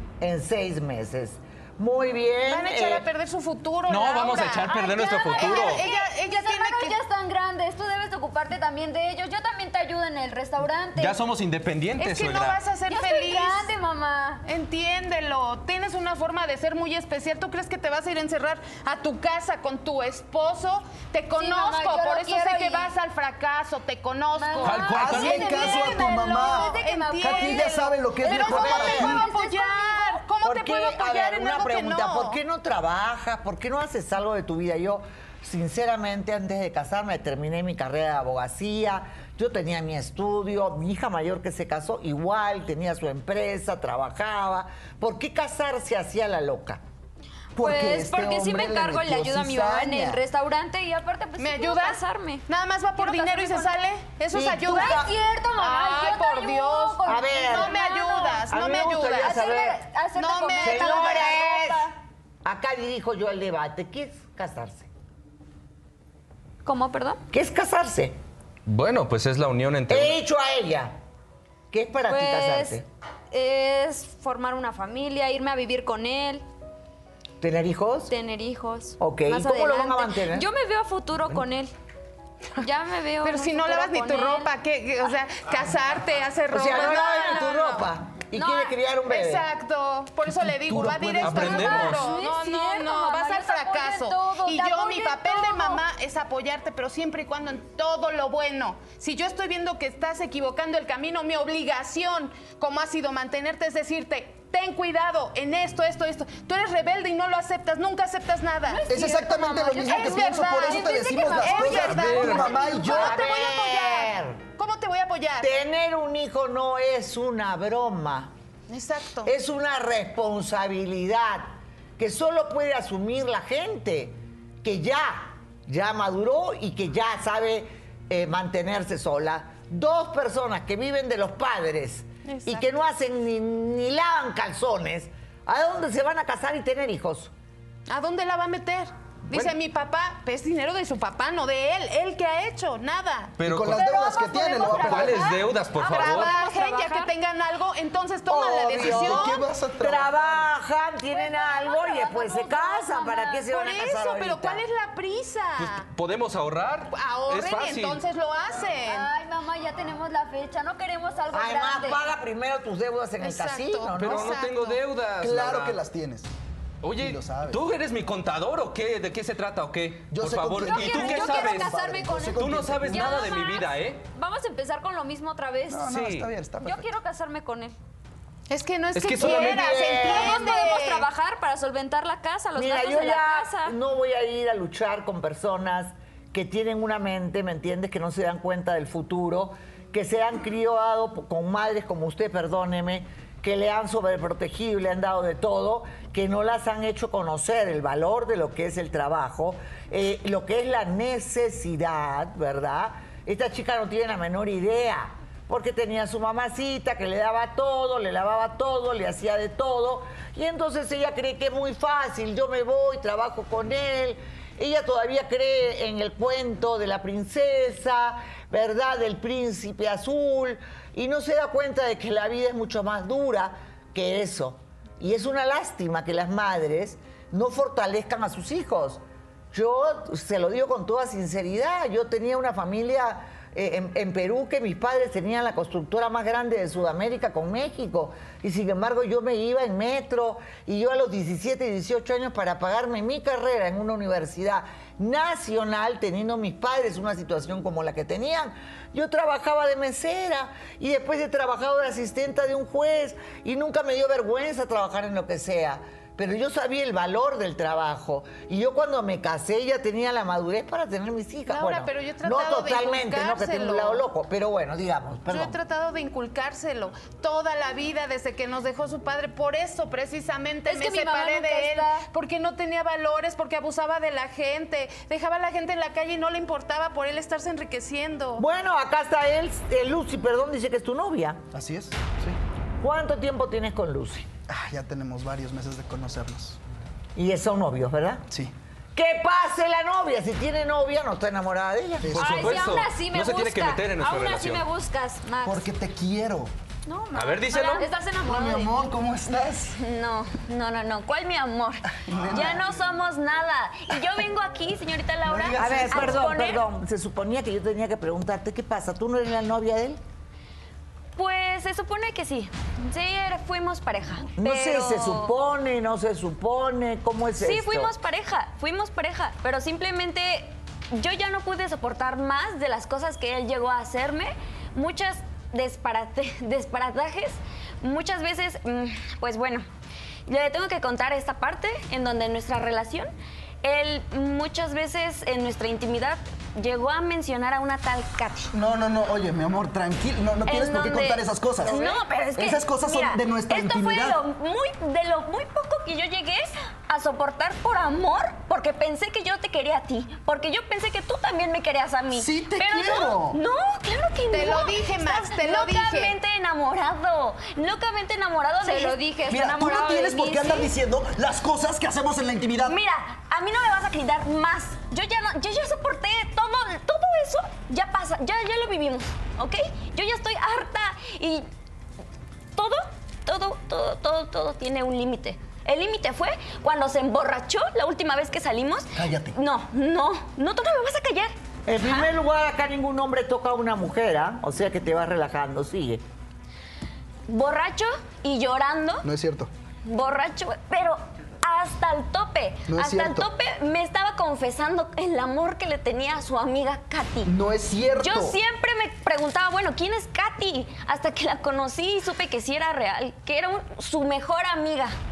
En seis meses. Muy bien. Van a echar eh, a perder su futuro. No, Laura. vamos a echar a perder Ay, nuestro ya, futuro. ya, ya, Ella- ella Mis tiene hermanos que- ya están grandes, tú debes de ocuparte también de ellos. Yo también te ayudo en el restaurante. Ya somos independientes, Es que no suegra. vas a ser Ya estoy feliz. grande, mamá. Entiéndelo, tienes una forma de ser muy especial. ¿Tú crees que te vas a ir a encerrar a tu casa con tu esposo? Te conozco, mamá, yo por lo eso sé quiero que ir. vas al fracaso, te conozco. Mamá, Al cuarto. Hazle entiéndelo, caso a tu mamá. desde que me Entiéndelo. acuerdo. Katy ya sabe lo que es Pero mejor ¿cómo para te ti. puedo Estés apoyar? ¿Cómo ¿por te qué? puedo A apoyar ver, en una algo que pregunta, no? ¿por qué no trabajas? ¿Por qué no haces algo de tu vida? Yo, sinceramente, antes de casarme, terminé mi carrera de abogacía, yo tenía mi estudio, mi hija mayor que se casó igual, tenía su empresa, trabajaba. ¿Por qué casarse hacía la loca? Pues este porque sí me hombre encargo y le metió ayudo a mi mamá en cizaña. el restaurante y aparte pues ¿Me sí quiero ayudas? casarme. Nada más va por Quiero dinero y se casarme con- sale. ¿Eso Y tú es No ayuda? ca- es cierto, mamá. Ay, yo te por ayudo Dios. con A mis ver. No me hermanos. ayudas, A no mí me me gustaría ayudas. saber- Hacerle, hacerle No comer, me- lavar la Señores, ropa. acá dirijo yo el debate. ¿Qué es casarse? ¿Cómo, perdón? ¿Qué es casarse? Bueno, pues es la unión entre... He dicho a ella. ¿Qué es para ti Pues casarse? es formar una familia, irme a vivir con él, ¿Tener hijos? tener hijos. Ok, ¿y más cómo lo van a adelante. mantener? Yo me veo a futuro con él. Ya me veo. Pero en un si no futuro lavas ni con tu él. ropa, ¿qué? qué- O sea, casarte, hacer O Pues Pues ropa. sea, no no, lavan tu no, no. ropa y No, quiere criar un bebé. Exacto, por eso le digo, futuro va puedes directo al tener? No futuro. No, es no, cierto, no, mamá, vas yo al te apoyo en fracaso. todo, te y yo, apoyo mi en papel de todo. mamá es apoyarte, pero siempre y cuando en todo lo bueno. Si yo estoy viendo que estás equivocando el camino, mi obligación, como ha sido mantenerte, es decirte, ten cuidado en esto, esto, esto. Tú eres rebelde y no lo aceptas, nunca aceptas nada. Es exactamente lo mismo que Es pienso, verdad. por eso te Desde decimos las Es cosas. verdad. Tu mamá y yo. ¿Cómo te voy A a ver. apoyar? ¿Cómo te voy a apoyar? Tener un hijo no es una broma, Exacto. es una responsabilidad que solo puede asumir la gente que ya, ya maduró y que ya sabe eh, mantenerse sola. Dos personas que viven de los padres y que no hacen ni, ni lavan calzones, ¿a dónde se van a casar y tener hijos? ¿A dónde la va a meter? Dice Bueno. mi papá, pero es dinero de su papá, no de él. ¿Él que ha hecho? Nada. Y Pero con con- las deudas que tiene, lo va a perder. ¿cuáles deudas, por favor? Trabajen, ya trabajar? que tengan algo, entonces toman la Obvio. decisión. ¿De qué vas a trabajar? Trabajan, tienen Pues, mamá, algo y después se trabajamos, casan. mamá. ¿Para qué se Por van a casar eso, pero ahorita? ¿cuál es la Pues, prisa? ¿Podemos ahorrar? es Ahorren fácil. y entonces lo hacen. Ay, mamá, ya tenemos la fecha. No queremos algo Además, grande. paga primero tus deudas en Exacto. el casino, ¿no? Pero no Exacto. tengo deudas. Claro Laura. que las tienes. Oye, Y lo sabes. ¿tú eres mi contador o qué? ¿De qué se trata o qué? Yo por sé con favor, quién ¿y te tú Yo qué quiero- yo quiero sabes? casarme con Yo sé él. con Tú no quién te sabes Ya, nada de mi mamá, vida, ¿eh? Vamos a empezar con lo mismo otra vez. No, no, Sí. está bien, está Yo perfecto. quiero casarme con él. Es que no es, Es que, que solamente- quieras, Todos entiende. podemos trabajar para solventar la casa, los Mira, gastos yo de la ya casa. no voy a ir a luchar con personas que tienen una mente, ¿me entiendes? Que no se dan cuenta del futuro, que se han criado p- con madres como usted, perdóneme, que le han sobreprotegido, y le han dado de todo, que no las han hecho conocer el valor de lo que es el trabajo, eh, lo que es la necesidad, ¿verdad? Esta chica no tiene la menor idea porque tenía su mamacita que le daba todo, le lavaba todo, le hacía de todo. Y entonces ella cree que es muy fácil, yo me voy, trabajo con él. Ella todavía cree en el cuento de la princesa, ¿verdad? Del príncipe azul. Y no se da cuenta de que la vida es mucho más dura que eso. Y es una lástima que las madres no fortalezcan a sus hijos. Yo se lo digo con toda sinceridad, yo tenía una familia eh, en, en Perú que mis padres tenían la constructora más grande de Sudamérica con México y sin embargo yo me iba en metro y yo a los 17 y 18 años para pagarme mi carrera en una universidad nacional teniendo mis padres una situación como la que tenían. Yo trabajaba de mesera y después he trabajado de asistenta de un juez y nunca me dio vergüenza trabajar en lo que sea pero yo sabía el valor del trabajo. Y yo cuando me casé ya tenía la madurez para tener mis hijas. Laura, bueno, pero yo he no tratado de totalmente, no que tengo un inculcárselo. lado loco, pero bueno, digamos, Yo he perdón. tratado de inculcárselo toda la vida desde que nos dejó su padre. Por eso, precisamente, Es me que mi mamá separé nunca de él. está. Porque no tenía valores, porque abusaba de la gente. Dejaba a la gente en la calle y no le importaba por él estarse enriqueciendo. Bueno, acá está él, eh, Lucy, perdón, dice que es tu novia. Así es, sí. ¿Cuánto tiempo tienes con Lucy? Ah, ya tenemos varios meses de conocernos. Y son novios, ¿verdad? Sí. Que pase la novia, si tiene novia no está enamorada de ella. Sí. Ay, sí, supuesto. aún así me No se tiene que busca. meter en nuestra Aún relación. así me buscas, Max. Porque te quiero. No, Max. A ver, díselo. Hola, Estás Hola, enamorado mi de mí. amor, ¿cómo estás? No, no, no, no. ¿Cuál mi amor? Ya no somos nada. Y yo vengo aquí, señorita Laura. No digas A ver, eso. perdón, exponer- perdón. Se suponía que yo tenía que preguntarte qué pasa. ¿Tú no eres la novia de él? Pues se supone que sí. Sí, era- fuimos pareja. No sé, pero- se supone, no se supone, ¿cómo es eso? Sí, fuimos pareja, fuimos pareja, pero simplemente yo ya no pude soportar más de las cosas que él llegó a hacerme, muchas desparate, desparatajes, muchas veces, mm, pues bueno, le tengo que contar esta parte en donde nuestra relación, él muchas veces en nuestra intimidad llegó a mencionar a una tal Katy. No, no, no, oye, mi amor, tranquilo. No, no En tienes por qué donde- contar esas cosas. No, pero es que. Esas cosas mira, son de nuestra esto intimidad. fue de lo, muy, de lo muy poco que yo llegué a soportar por amor, porque pensé que yo te quería a ti. Porque yo pensé que tú también me querías a mí. Sí, te pero quiero. No, no, claro que no. Te lo dije, Max, Estás te lo dije. Locamente enamorado. Locamente enamorado de. este Se lo dije, está Mira, tú no enamorado de tienes por mí, qué andar ¿sí? diciendo las cosas que hacemos en la intimidad. Mira, a mí no me vas a gritar más. Yo ya, no- yo ya soporté todo, todo eso. Ya pasa, ya, ya lo vivimos, ¿ok? Yo ya estoy harta y todo, todo, todo, todo, todo tiene un límite. El límite fue cuando se emborrachó la última vez que salimos. Cállate. No, no, no, tú no me vas a callar. En primer lugar, acá ningún hombre toca a una mujer, ¿ah? O sea que te vas relajando, sigue. Borracho y llorando. No es cierto. borracho, pero hasta el tope. No es hasta el cierto. tope me estaba confesando el amor que le tenía a su amiga Katy. No es cierto. Yo siempre me preguntaba, bueno, ¿quién es Katy? Hasta que la conocí y supe que sí era real, que era un- su mejor amiga.